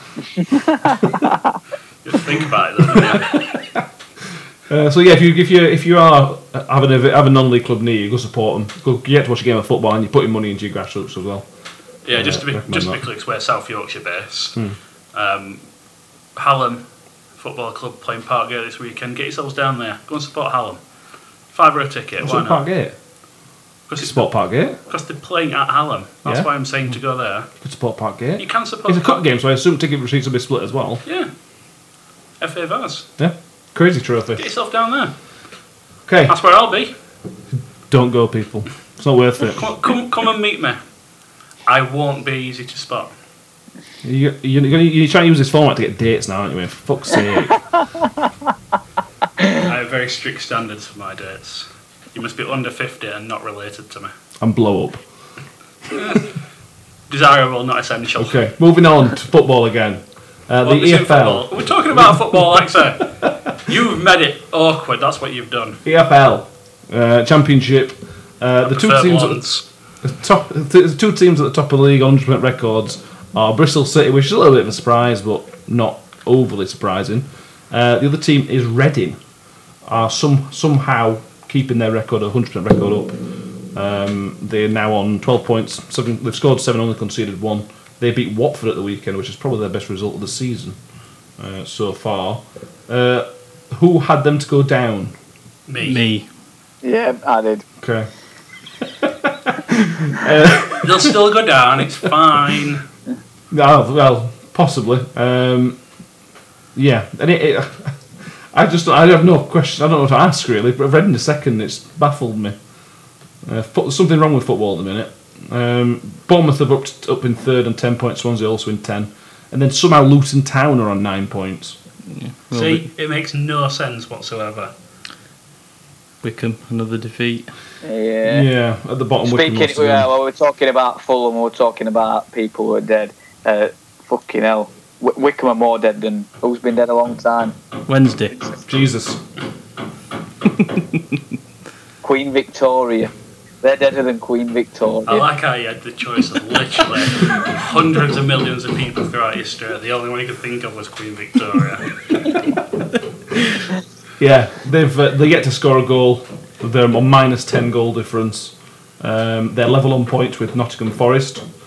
that. Just think about it. Then, Uh, so yeah, if you if you if you are having a have a non-league club near you, go support them. Go you get to watch a game of football, and you're putting money into your grassroots as well. yeah, just to be recommend just to be that. clear, 'cause we're South Yorkshire based. Hmm. Um, Hallam Football Club playing Parkgate this weekend. Get yourselves down there. Go and support Hallam. Five euro ticket. What's why up, Park not? Gate? Because it's Support Park Gate. because they're playing at Hallam. That's Yeah. why I'm saying to go there. Could support Park You Gate. can support. It's a cup game, so I assume ticket receipts will be split as well. Yeah. FA Vars. Yeah, crazy Get trophy. yourself down there. Okay, That's where I'll be. don't go, people. It's not worth it. Come, come, come and meet me. I won't be easy to spot. You, you, you're, you're trying to use this format to get dates now, aren't you? For fuck's sake. I have very strict standards for my dates. You must be under 50 and not related to me. and blow up. Desirable, not essential. Okay, moving on to football again. Uh, Well, the this ain't EFL. football. We're talking about football, Alexa. You've made it awkward. That's what you've done. EFL E uh, Championship. Uh, the two Prefer teams. blondes. top the two teams at the top of the league on 100 point records are Bristol City, which is a little bit of a surprise, but not overly surprising. Uh, the other team is Reading, are some somehow keeping their record, 100 percent record up. Um, they're now on 12 points. Seven, they've scored seven, only conceded one. They beat Watford at the weekend, which is probably their best result of the season uh, so far. Uh, who had them to go down? Me. Me. Yeah, Um, I did. Okay. They'll still go down. It's fine. Oh, well, possibly. Um, yeah, and it, it, I just I have no question. I don't know what to ask really. But reading the second, it's baffled me. Uh, fo- something wrong with football at the minute. Um, Bournemouth are up, up in third on ten points. Swansea also in ten, and then somehow Luton Town are on nine points. See, it makes no sense whatsoever. Wickham, another defeat. Yeah. Yeah, at the bottom. Wickham Speaking, lost well, again. we were talking about Fulham, we were talking about people who are dead. Uh, fucking hell. W- Wickham are more dead than who's been dead a long time. Wednesday. Jesus, Queen Victoria. They're deader than Queen Victoria. I like how you had the choice of literally hundreds of millions of people throughout history. The only one you could think of was Queen Victoria. Yeah, they've uh, they get to score a goal. They're on minus ten goal difference. Um, they're level on points with Nottingham Forest,